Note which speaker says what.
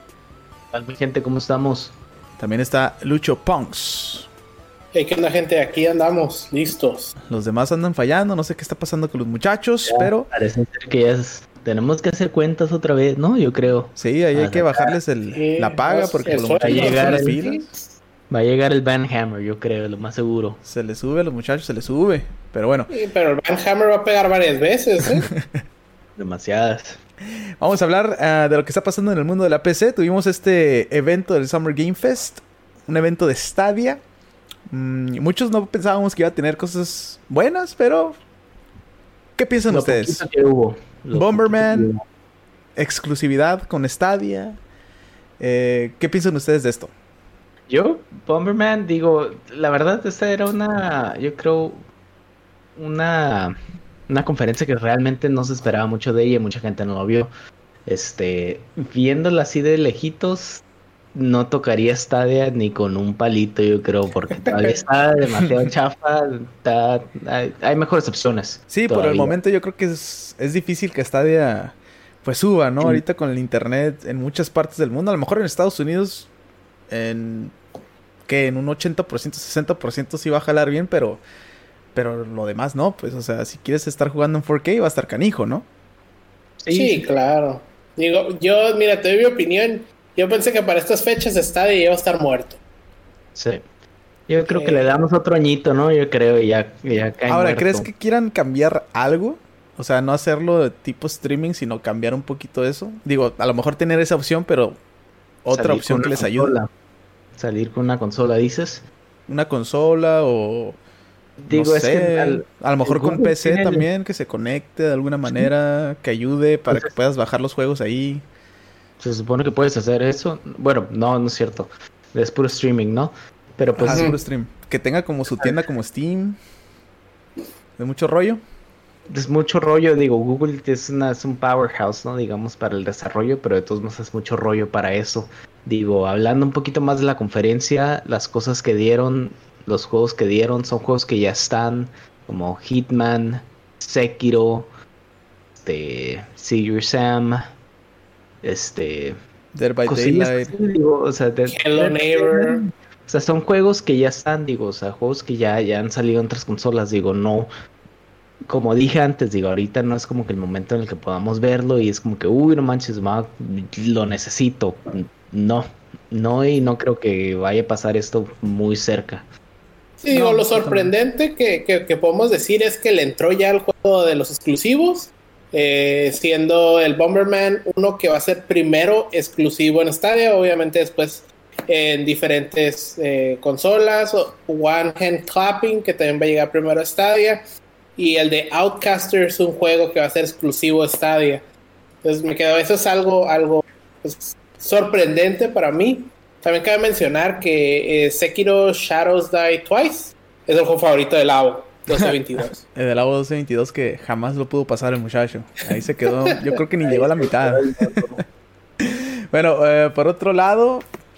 Speaker 1: Hola gente, ¿cómo estamos?
Speaker 2: También está Lucho Punks.
Speaker 3: Hey, ¿qué onda gente? Aquí andamos, listos.
Speaker 2: Los demás andan fallando, no sé qué está pasando con los muchachos, pero...
Speaker 1: Parece ser que ya tenemos que hacer cuentas otra vez, ¿no? Yo creo.
Speaker 2: Sí, ahí hay que bajarles la paga porque
Speaker 1: va a llegar el, Va a llegar el Van Hammer, yo creo, lo más seguro.
Speaker 2: Se le sube a los muchachos, se le sube. Pero bueno.
Speaker 3: Sí, pero el Van Hammer va a pegar varias veces, ¿eh?
Speaker 1: Demasiadas.
Speaker 2: Vamos a hablar ah, de lo que está pasando en el mundo de la PC. Tuvimos este evento del Summer Game Fest, un evento de Stadia. Mm, muchos no pensábamos que iba a tener cosas buenas, pero ¿qué piensan ustedes? Bomberman, exclusividad con Stadia. Eh, ¿Qué piensan ustedes de esto?
Speaker 1: Yo, Bomberman, digo, la verdad, esta era una, yo creo, una, una conferencia que realmente no se esperaba mucho de ella, mucha gente no lo vio. Este, viéndola así de lejitos, no tocaría Stadia ni con un palito, yo creo, porque todavía está demasiado chafa. hay, mejores opciones.
Speaker 2: Sí, por el momento yo creo que es, es difícil que Stadia pues suba, ¿no? Ahorita con el internet en muchas partes del mundo, a lo mejor en Estados Unidos, en que en un 80%, 60% sí va a jalar bien, pero pero lo demás no, pues, o sea, si quieres estar jugando en 4K va a estar canijo, ¿no?
Speaker 3: Sí, claro. Digo, yo, mira, te doy mi opinión. Yo pensé que para estas fechas Stadia iba a estar muerto.
Speaker 1: Sí. Yo creo que le damos otro añito, ¿no? Yo creo, y ya, ya
Speaker 2: cae Ahora, ¿crees que quieran cambiar algo? O sea, no hacerlo de tipo streaming, sino cambiar un poquito eso. Digo, a lo mejor tener esa opción, pero otra opción que les ayude.
Speaker 1: Salir con una consola, dices.
Speaker 2: Una consola o. Digo, es que a lo mejor con PC también, que se conecte de alguna manera, que ayude para pues que puedas bajar los juegos ahí.
Speaker 1: Se supone que puedes hacer eso. Bueno, no, no es cierto. Es puro streaming, ¿no?
Speaker 2: Pero pues. es puro stream. Que tenga como su tienda como Steam. De mucho rollo.
Speaker 1: Es mucho rollo, digo, Google es, una, es un powerhouse, ¿no? Digamos, para el desarrollo, pero de todos modos es mucho rollo para eso. Digo, hablando un poquito más de la conferencia, las cosas que dieron, los juegos que dieron son juegos que ya están, como Hitman, Sekiro, este, See Your Sam, este...
Speaker 2: Dead by Daylight.
Speaker 1: o sea, Hello Neighbor. O sea, son juegos que ya están, digo, o sea, juegos que ya, ya han salido en otras consolas, digo, no, como dije antes, digo, ahorita no es como que el momento en el que podamos verlo y es como que, uy, no manches, lo necesito. No, no, y no creo que vaya a pasar esto muy cerca.
Speaker 3: Sí, digo, lo sorprendente que, que, podemos decir es que le entró ya el juego de los exclusivos, eh, siendo el Bomberman uno que va a ser primero exclusivo en Stadia, obviamente después en diferentes eh, consolas, One Hand Clapping, que también va a llegar primero a Stadia, y el de Outcaster es un juego que va a ser exclusivo a Stadia. Entonces me quedo, eso es algo, algo pues, sorprendente para mí. También cabe mencionar que eh, Sekiro Shadows Die Twice es el juego favorito de Labo 1222.
Speaker 2: el de Labo 1222 que jamás lo pudo pasar el muchacho. Ahí se quedó, yo creo que ni llegó a la mitad. bueno, eh, por otro lado,